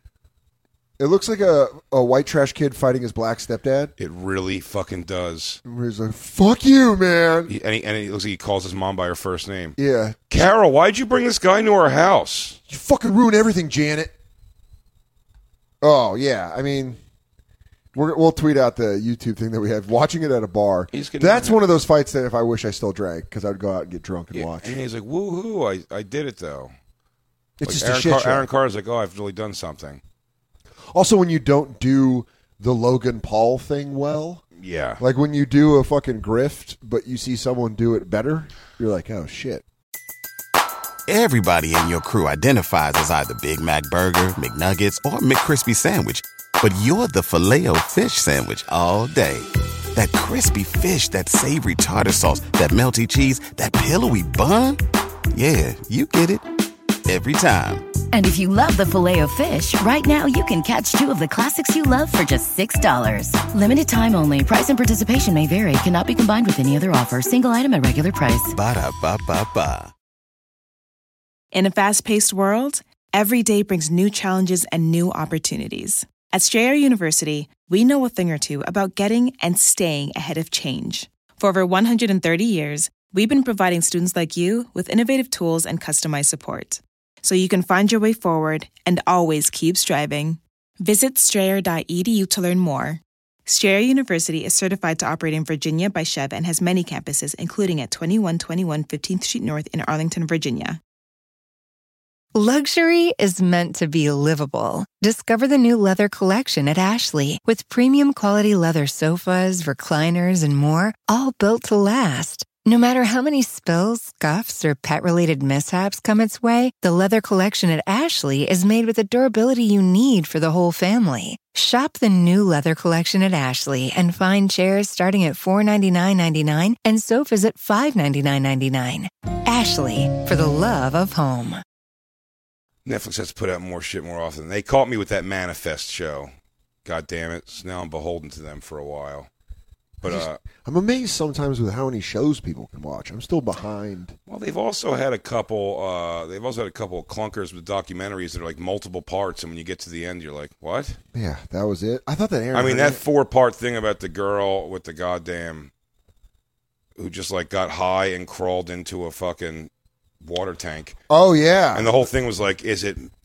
It looks like a, a white trash kid fighting his black stepdad. It really fucking does. Where he's like, "Fuck you, man." He, and, he, and it looks like he calls his mom by her first name. Yeah, Carol, why'd you bring this guy into our house? you fucking ruin everything, Janet. Oh yeah, I mean, we're, we'll tweet out the YouTube thing that we have. Watching it at a bar. He's getting- That's one of those fights that if I wish I still drank because I would go out and get drunk and watch. And he's like, woohoo, I, I did it though. It's Like, just Aaron a shit Car- show. Aaron Carter's like, oh, I've really done something. Also, when you don't do the Logan Paul thing well, Yeah. like when you do a fucking grift, but you see someone do it better, you're like, oh shit. Everybody in your crew identifies as either Big Mac Burger, McNuggets, or McCrispy Sandwich. But you're the filet fish Sandwich all day. That crispy fish, that savory tartar sauce, that melty cheese, that pillowy bun. Yeah, you get it. Every time. And if you love the filet of fish, right now you can catch two of the classics you love for just $6. Limited time only. Price and participation may vary. Cannot be combined with any other offer. Single item at regular price. Ba-da-ba-ba-ba. In a fast paced world, every day brings new challenges and new opportunities. At Strayer University, we know a thing or two about getting and staying ahead of change. For over 130 years, we've been providing students like you with innovative tools and customized support. So you can find your way forward and always keep striving. Visit strayer.edu to learn more. Strayer University is certified to operate in Virginia by Chev and has many campuses, including at 2121 15th Street North in Arlington, Virginia. Luxury is meant to be livable. Discover the new leather collection at Ashley with premium quality leather sofas, recliners, and more, all built to last. No matter how many spills, scuffs, or pet related mishaps come its way, the leather collection at Ashley is made with the durability you need for the whole family. Shop the new leather collection at Ashley and find chairs starting at $499.99 and sofas at $599.99. Ashley, for the love of home. Netflix has to put out more shit more often. They caught me with that manifest show. God damn it. So now I'm beholden to them for a while. But, uh, I'm amazed sometimes with how many shows people can watch. I'm still behind. well, they've also had a couple, uh, they've also had a couple of clunkers with documentaries that are like multiple parts. And when you get to the end, you're like, what? Yeah, that was it. I thought that Aaron. I mean, Hernandez- that four part thing about the girl with the goddamn who just like got high and crawled into a fucking water tank. Oh yeah, And the whole thing was like, is it